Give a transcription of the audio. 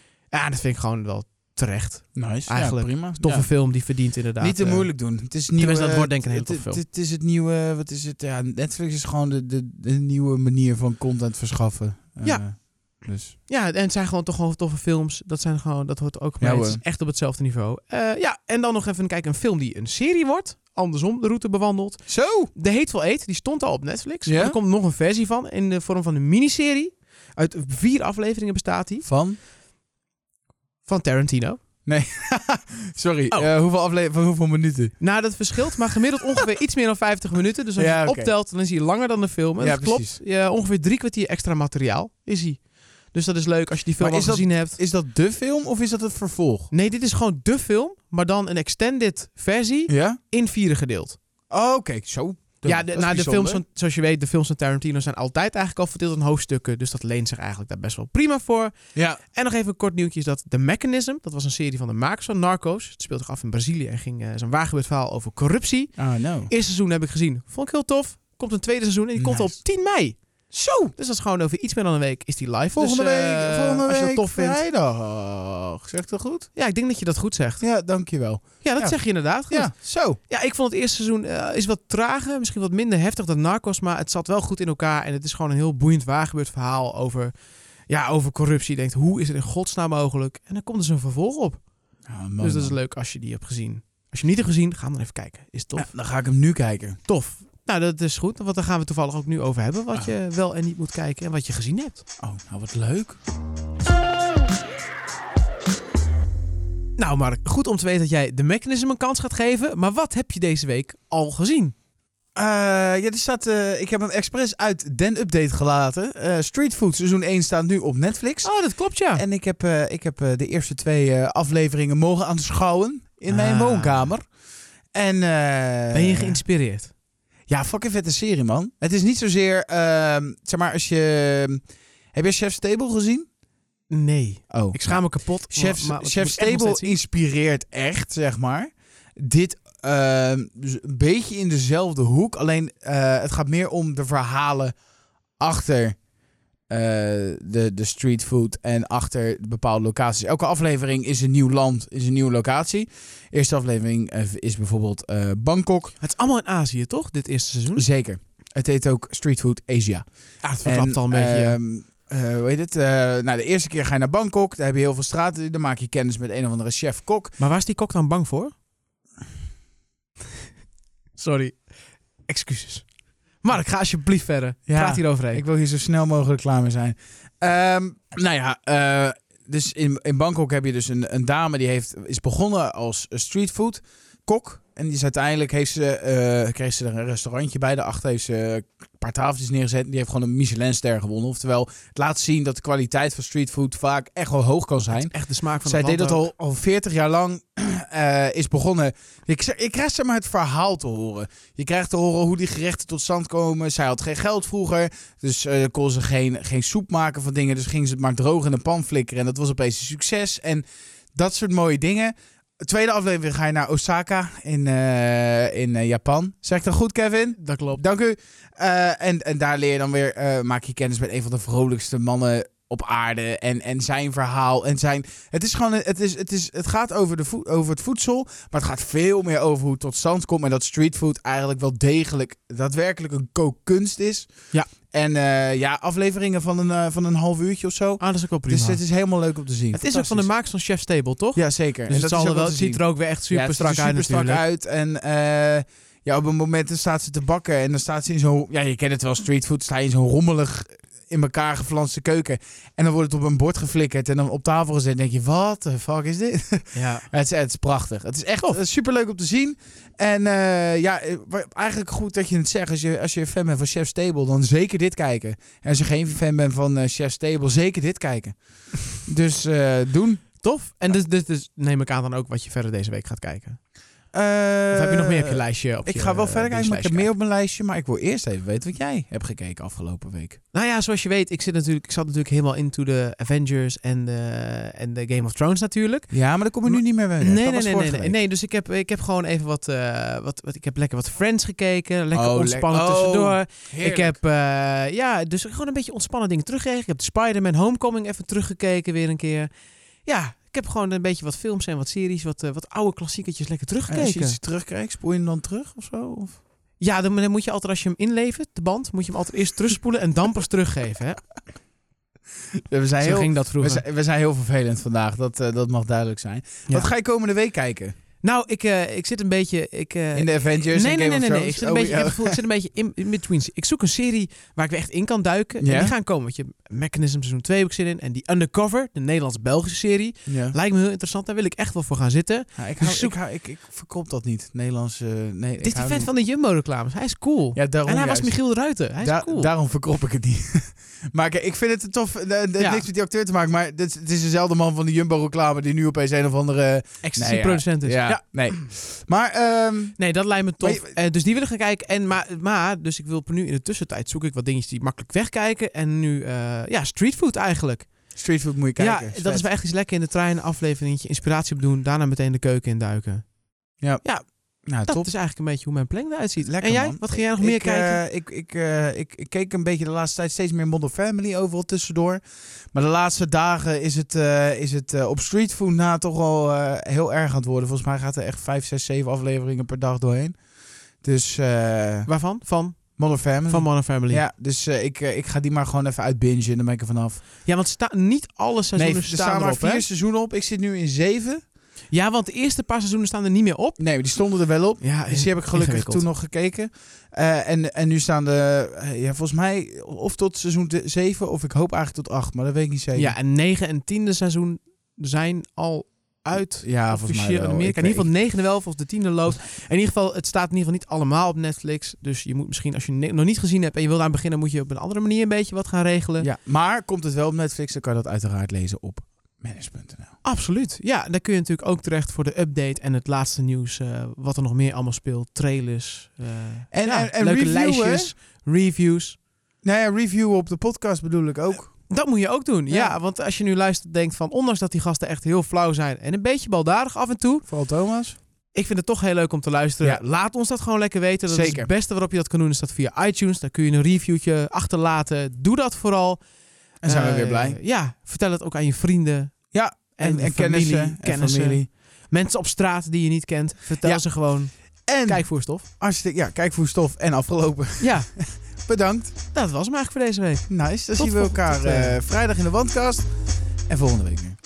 Ja, dat vind ik gewoon wel terecht. Nice. Eigenlijk. Ja, prima. Toffe Ja. film, die verdient inderdaad. Niet te eh, moeilijk doen. Het is nieuw. dat wordt denk ik een hele toffe film. Het is het nieuwe, wat is het? Ja, Netflix is gewoon de, de, de nieuwe manier van content verschaffen. Eh, Ja. Dus Ja, en het zijn gewoon toch gewoon toffe films. Dat, zijn gewoon, dat hoort ook bij. Ja, het is hoor. echt op hetzelfde niveau. Eh, ja, en dan nog even kijken. Een film die een serie wordt. Andersom, de route bewandeld. zo. De Hateful Eight, die stond al op Netflix. Ja? Er komt nog een versie van in de vorm van een miniserie. Uit vier afleveringen bestaat die. Van? Van Tarantino. Sorry. Oh. eh, hoeveel afleveringen? Hoeveel minuten? Nou, dat verschilt, maar gemiddeld ongeveer iets meer dan 50 minuten. Dus als Ja, je het oké. optelt, dan is hij langer dan de film. En Ja, dat klopt. precies. Ja, ongeveer drie kwartier extra materiaal is hij. Dus dat is leuk als je die film Maar al is dat- gezien hebt. Is dat de film of is dat het vervolg? Nee, dit is gewoon de film, maar dan een extended versie Ja. in vieren gedeeld. Oh, oké. Zo. ja, de, dat is nou, de films bijzonder. van, zoals je weet, de films van Tarantino zijn altijd eigenlijk al verdeeld in hoofdstukken. Dus dat leent zich eigenlijk daar best wel prima voor. Ja. En nog even een kort nieuwtje is dat The Mechanism, dat was een serie van de makers van Narcos. Het speelt zich af in Brazilië en ging eh, zo'n waargebeurd verhaal over corruptie. Ah, nou. Eerste seizoen heb ik gezien, vond ik heel tof. Komt een tweede seizoen en die komt Nice. op 10 mei. Zo. Dus dat is gewoon over iets meer dan een week is die live. Volgende Dus, eh, week, volgende Als je week dat tof vindt. vrijdag. Zegt dat goed? Ja, ik denk dat je dat goed zegt. Ja, dankjewel. Ja, dat Ja. zeg je inderdaad goed. Ja. Ja, zo. ik vond het eerste seizoen eh, is wat trager, misschien wat minder heftig dan Narcos, maar het zat wel goed in elkaar en het is gewoon een heel boeiend waargebeurd verhaal over, ja, over corruptie. Je denkt, hoe is het in godsnaam mogelijk? En dan komt dus een vervolg op. Ah, dus dat is leuk als je die hebt gezien. Als je hem niet hebt gezien, ga hem dan even kijken. Is tof. Ja, Nou, dan ga ik hem nu kijken. Tof. Nou, dat is goed, want daar gaan we toevallig ook nu over hebben. Wat Ah. je wel en niet moet kijken en wat je gezien hebt. Oh, nou wat leuk. Nou, Mark, goed om te weten dat jij de mechanism een kans gaat geven. Maar wat heb je deze week al gezien? Eh, ja, er staat, eh, ik heb hem expres uit Den Update gelaten. Eh, Street Food seizoen 1 staat nu op Netflix. Oh, dat klopt ja. En ik heb, eh, ik heb eh, de eerste twee eh, afleveringen mogen aanschouwen in mijn Ah. woonkamer. En, eh, Ben je geïnspireerd? Ja, fucking vette serie, man. Het is niet zozeer, ehm, zeg maar, als je... Heb je Chef's Table gezien? Nee. Oh. Ik schaam me kapot. Chef's, maar- maar- Chef's ik moet echt nog Table steeds zien. inspireert echt, zeg maar. Dit ehm, dus een beetje in dezelfde hoek. Alleen eh, het gaat meer om de verhalen achter eh, de, de streetfood en achter bepaalde locaties. Elke aflevering is een nieuw land, is een nieuwe locatie. Eerste aflevering eh, is bijvoorbeeld eh, Bangkok. Het is allemaal in Azië, toch? Dit eerste seizoen. Zeker. Het heet ook Streetfood Asia. Ja, het verklapt al een beetje. ja. ehm, eh, hoe heet het? Eh, nou, de eerste keer ga je naar Bangkok. Daar heb je heel veel straten. Dan maak je kennis met een of andere chef-kok. Maar waar is die kok dan bang voor? Sorry. Excuses. Mark, ga alsjeblieft verder. Ja. Praat hieroverheen. Ik wil hier zo snel mogelijk klaar mee zijn. Ehm, nou ja, eh, dus in, in Bangkok heb je dus een, een dame die heeft, is begonnen als streetfood kok. En die is uiteindelijk heeft ze, eh, kreeg ze er een restaurantje bij. Daarachter heeft ze een paar tafeltjes neergezet. En die heeft gewoon een Michelinster gewonnen. Oftewel, het laat zien dat de kwaliteit van streetfood vaak echt wel hoog kan zijn. Echt de smaak van Zij het deed land dat ook. al, al 40 jaar lang. eh, is begonnen. Ik, zeg- ik krijg zeg maar het verhaal te horen. Je krijgt te horen hoe die gerechten tot stand komen. Zij had geen geld vroeger. Dus eh kon ze geen, geen soep maken van dingen. Dus ging ze het maar droog in een pan flikkeren. En dat was opeens een succes. En dat soort mooie dingen. Tweede aflevering ga je naar Osaka in, eh, in eh, Japan. Zeg ik dat goed, Kevin? Dat klopt. Dank u. Eh, en, en daar leer je dan weer, eh, maak je kennis met een van de vrolijkste mannen op aarde. En, en zijn verhaal. En zijn, het, is gewoon, een- het, is, het, is, het gaat over, de voe- over het voedsel. Maar het gaat veel meer over hoe het tot stand komt. En dat streetfood eigenlijk wel degelijk, daadwerkelijk een kookkunst is. Ja. En eh, ja, afleveringen van een, eh, van een half uurtje of zo. Ah, dat is ook wel prima. Dus het is helemaal leuk om te zien. het is ook van de Fantastisch. makers van Chef's Table, toch? Ja, zeker. Dus En het, dat zal is er ook wel, te het zien. ziet er ook weer echt super Ja, het ziet strak er uit super strak natuurlijk. uit. En eh, ja, op een moment dan staat ze te bakken en dan staat ze in zo'n... Ja, je kent het wel, streetfood. Sta je in zo'n rommelig in elkaar geflanste keuken. En dan wordt het op een bord geflikkerd en dan op tafel gezet. En denk je, wat de fuck is dit? Ja. Het is, het is prachtig. Het is echt eh, superleuk om te zien. En eh, ja, eh, wa- eigenlijk goed dat je het zegt. Als je, als je fan bent van Chef's Table, dan zeker dit kijken. En als je geen fan bent van eh, Chef's Table, zeker dit kijken. dus eh, doen. Tof. En dus, dus, dus neem ik aan dan ook wat je verder deze week gaat kijken. Eh, Of heb je nog meer op je lijstje? Op Ik je, ga wel eh, verder kijken, maar ik heb dienstlijstje? meer op mijn lijstje. Maar ik wil eerst even weten wat jij hebt gekeken afgelopen week. Nou ja, zoals je weet, ik, zit natuurlijk, ik zat natuurlijk helemaal into de Avengers en de, en de Game of Thrones natuurlijk. Oh Ja, maar daar kom ik nu Maar- niet meer bij. Nee, nee, nee, nee, nee, nee. Dus ik heb, ik heb gewoon even wat, eh, wat, wat... Ik heb lekker wat Friends gekeken. Lekker Oh, le- ontspannen oh, tussendoor. Ik Ik heb... heb, eh, ja, dus gewoon een beetje ontspannen dingen teruggekeken. Ik heb de Spider-Man Homecoming even teruggekeken weer een keer. Ja, ik heb gewoon een beetje wat films en wat series, wat, eh, wat oude klassieketjes lekker Als je teruggekeken. iets terugkrijgt, spoel je hem dan terug of zo? Of? Ja, dan, dan moet je altijd als je hem inlevert, de band, moet je hem altijd eerst terugspoelen en dan pas teruggeven. Hè? We zijn Zo ging dat We vroeger. zijn, we zijn heel vervelend vandaag, dat, eh, dat mag duidelijk zijn. Ja. Wat ga je komende week kijken? Nou, ik, eh, ik zit een beetje... Ik, eh, In de Avengers nee, en nee, Game nee, nee, of nee. Ik Thrones? zit een Oh, beetje, ik heb ja. het gevoel, ik zit een beetje in, in between. Ik zoek een serie waar ik weer echt in kan duiken. Ja? En die gaan komen. Want je Mechanism seizoen 2 heb ik zin in. En die Undercover, de Nederlands-Belgische serie, Ja. lijkt me heel interessant. Daar wil ik echt wel voor gaan zitten. Ja, Dus ik, hou, ik, zoek- hou- ik, ik verkoop dat niet. Nederlands, eh, nee. ik Dit is die hou vent niet. van de Jumbo-reclames. Hij is cool. Ja, daarom en hij juist. was Michiel de Ruiter. Hij is Da- cool. Daarom verkoop ik het niet. maar kijk, ik vind het een tof. eh, eh, Ja. Niks met die acteur te maken, maar dit, het is dezelfde man van de Jumbo-reclame die nu opeens een of andere. Nee, ja. Ecstasy-producent is. Dus, ja, Ja. nee. Maar, ehm, Nee, dat lijkt me tof. Maar Eh, dus die willen gaan kijken. En maar, maar, dus ik wil nu in de tussentijd zoek ik wat dingetjes die makkelijk wegkijken. En nu, eh, ja, streetfood eigenlijk. Streetfood moet je kijken. ja, dat vet. is wel echt eens lekker in de trein, een afleveringetje, inspiratie opdoen. Daarna meteen de keuken induiken. Nou, Dat top. is eigenlijk een beetje hoe mijn planning eruit ziet. Lekker, en jij? man. Wat ga jij nog meer ik, kijken? eh, ik, ik, eh, ik, ik keek een beetje de laatste tijd steeds meer Modern Family overal tussendoor. Maar de laatste dagen is het, eh, is het eh, op streetfood na toch al eh, heel erg aan het worden. Volgens mij gaat er echt 5, 6, 7 afleveringen per dag doorheen. Dus eh Waarvan? Van? Modern Family. Van Man Family. Mm. Ja, ja, dus eh, ik, eh, ik ga die maar gewoon even uitbingen en dan ben ik er vanaf. want sta, niet alle seizoenen Nee, er staan staan maar erop, vier hè? seizoenen op. Ik zit nu in zeven. Ja, want de eerste paar seizoenen staan er niet meer op. Nee, die stonden er wel op. Ja, Dus die heb ik gelukkig ingewikkeld. toen nog gekeken. Eh, en, en nu staan de, eh, ja, volgens mij of tot seizoen 7 of ik hoop eigenlijk tot 8, maar dat weet ik niet zeker. Ja, en negen en tiende seizoen zijn al uit. ja volgens mij officieel wel. in Amerika. Ik In ieder weet- geval negende wel of de tiende loopt. In ieder geval, het staat in ieder geval niet allemaal op Netflix. Dus je moet misschien, als je ne- nog niet gezien hebt en je wil aan beginnen, moet je op een andere manier een beetje wat gaan regelen. ja, maar komt het wel op Netflix, dan kan je dat uiteraard lezen op manage.nl. Absoluut. Ja, daar kun je natuurlijk ook terecht voor de update en het laatste nieuws. eh, wat er nog meer allemaal speelt. Trailers. eh, En- ja, en- en leuke review, hè? lijstjes. Reviews. Nou ja, review op de podcast bedoel ik ook. Dat moet je ook doen. Ja. Ja. want als je nu luistert, denkt van, ondanks dat die gasten echt heel flauw zijn en een beetje baldadig af en toe, Vooral Thomas. Ik vind het toch heel leuk om te luisteren. Ja. Laat ons dat gewoon lekker weten. Dat is Zeker. het beste waarop je dat kan doen. Is dat via iTunes. Daar kun je een reviewtje achterlaten. Doe dat vooral. En zijn we Eh, weer blij. Ja, vertel het ook aan je vrienden. Ja, En, en familie, kennissen, kennissen. En familie. Mensen op straat die je niet kent. Vertel Ja. ze gewoon. En Kijk voor stof. hartstikke, ja, kijk voor stof en afgelopen. Ja, Bedankt. dat was hem eigenlijk voor deze week. Nice. Tot Dan zien we volgende- elkaar tot, eh, eh, vrijdag in de Wandkast. En volgende week weer.